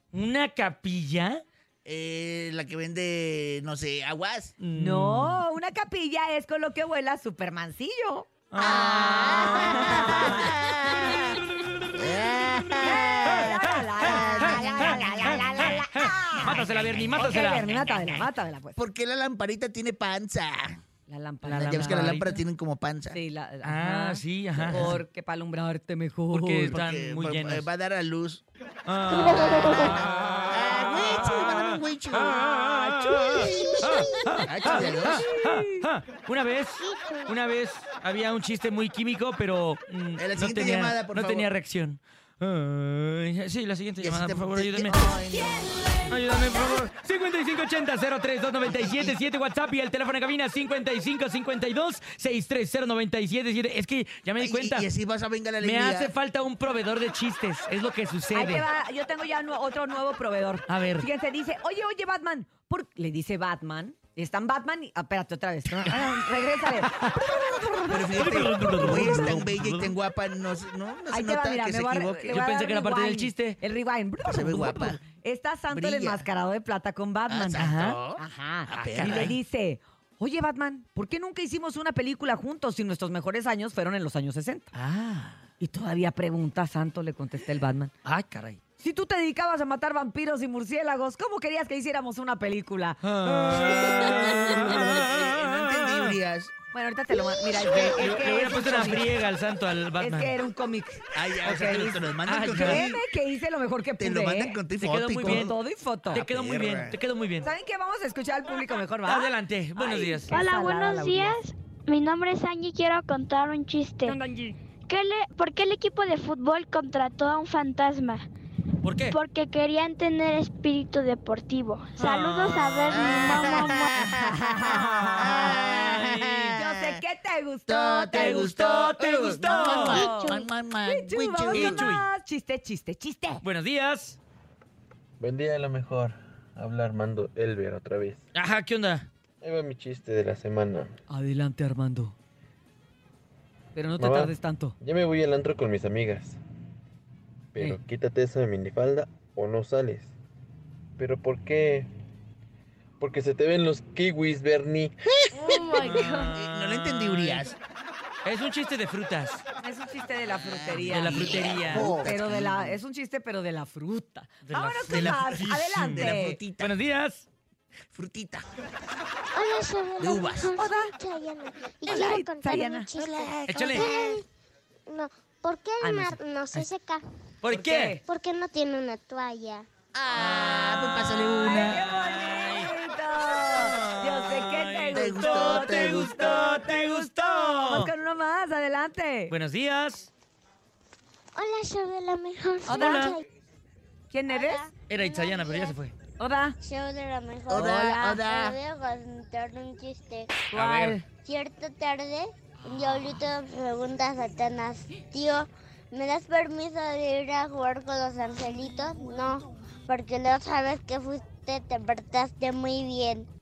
¿una capilla? Eh, la que vende, no sé, aguas. No, una capilla es con lo que vuela Supermancillo. Mátasela, Bernie, mátasela. Ok, Bernie, mátamela, mátamela, pues. ¿Por qué la lamparita tiene panza? La lámpara. ya ves que las lamparita. lámparas tienen como panza. Sí, la, Ah, sí, ajá. Porque para alumbrarte mejor. Porque Porque, están muy por- llenos. eh, va a dar a luz. Ah. Ah, güey, sí, va a dar un güey, sí. Ah, sí. Ah, chingados. Ah, una vez, una vez había un chiste muy químico, pero mm, Eh, la no, siguiente tenía, llamada, por no favor. tenía reacción. Ay, sí, la siguiente Ya llamada, se te- por favor, Este te- ayúdenme. Ay, no. Ayúdame, por favor. 5580-032977, WhatsApp y el teléfono en cabina 5552-630977. Es que ya me di Y- cuenta. Y, así vas a vengar la Me alegría. hace falta un proveedor de chistes. Es lo que Ahí te sucede. va, yo tengo ya nu- otro nuevo proveedor. A ver. Fíjense, dice, oye, oye, Batman. ¿por qué?" Le dice Batman. Están Batman y... ah, espérate, otra vez. Ah, ah, regrésale. Pero fíjate, güey, es tan bella y tan guapa, no, se- no, no se Ahí te va, nota mira, que me se voy a re- equivoque. le voy Yo a pensé dar que era parte del rewind. chiste. El rewind. Se ve guapa. Está santo el Brilla. enmascarado de plata con Batman. Ah, santo. Ajá. Ah, Ajá. Y le caray. dice, oye, Batman, ¿por qué nunca hicimos una película juntos si nuestros mejores años fueron en los años 60? Ah, Y todavía pregunta santo, le contesta el Batman. ay, caray. Si tú te dedicabas a matar vampiros y murciélagos, ¿cómo querías que hiciéramos una película? Ah. No entendí, Urias. Bueno, ahorita te lo mando. Mira, es que, es Yo- que Le hubiera es puesto un una cómic. friega al santo, al Es Batman. que era un cómic. Ay, ya, o sea, Ok. te lo, te lo mandan Ah, con ya. Créeme que hice lo mejor que pude. Te lo ¿eh? mandan con tu Te quedó foto y muy todo. bien. Todo y foto. Te quedó muy bien, perra. te quedó muy bien. ¿Saben qué? Vamos a escuchar al público mejor, ¿va? Adelante, buenos Ay, días. qué Hola, salada la buenos audiencia. días. Mi nombre es Angie y quiero contar un chiste. ¿Qué le- ¿Por qué el equipo de fútbol contrató a un fantasma? ¿Por qué? Porque querían tener espíritu deportivo. Saludos a Ah. Bernie. Mua, mua, mua. Ay. Yo sé que te Todo gustó, te gustó, te gustó. Man, Uy, chu, vamos Uy, con chu. más. Chiste, chiste, chiste. Buenos días. Buen día, a lo mejor. Habla Armando Elber otra vez. Ajá, ¿qué onda? Ahí va mi chiste de la semana. Adelante, Armando. Pero no te Mamá. tardes tanto. Ya me voy al antro con mis amigas. Pero Eh. quítate esa minifalda o no sales. ¿Pero por qué? Porque se te ven los kiwis, Bernie. Eh, No lo entendí, Urias. Es un chiste de frutas. Es un chiste de la frutería. Ah, De la frutería. Oh. Pero de la, es un chiste, pero de la fruta. De la- Vámonos de con la más. frutísima. Adelante. De la frutita. Buenos días. Frutita. Hola, soy De uvas. Soy Hola. Chayana. Y Hola, quiero contar Chayana. un chiste. Échale. No, ¿por qué Ah, el no, mar no se seca? ¿Por ¿Por, qué? qué? Porque no tiene una toalla. Ah, pues pásale ¡Ay, qué bonito! Yo sé que te, Te gustó, gustó, te gustó, te Vamos gustó. con uno más, adelante. Buenos días. Hola, soy la mejor. Soy Hola. Chay- ¿Quién eres? Era Itzayana, pero ya se fue. Hola. Soy de la mejor. Hola, Te hola. voy a contar un chiste. A ver. Cierta tarde, un diablito pregunta a Satanás, tío, ¿me das permiso de ir a jugar con los angelitos? No, porque no sabes que fuiste, te portaste muy bien.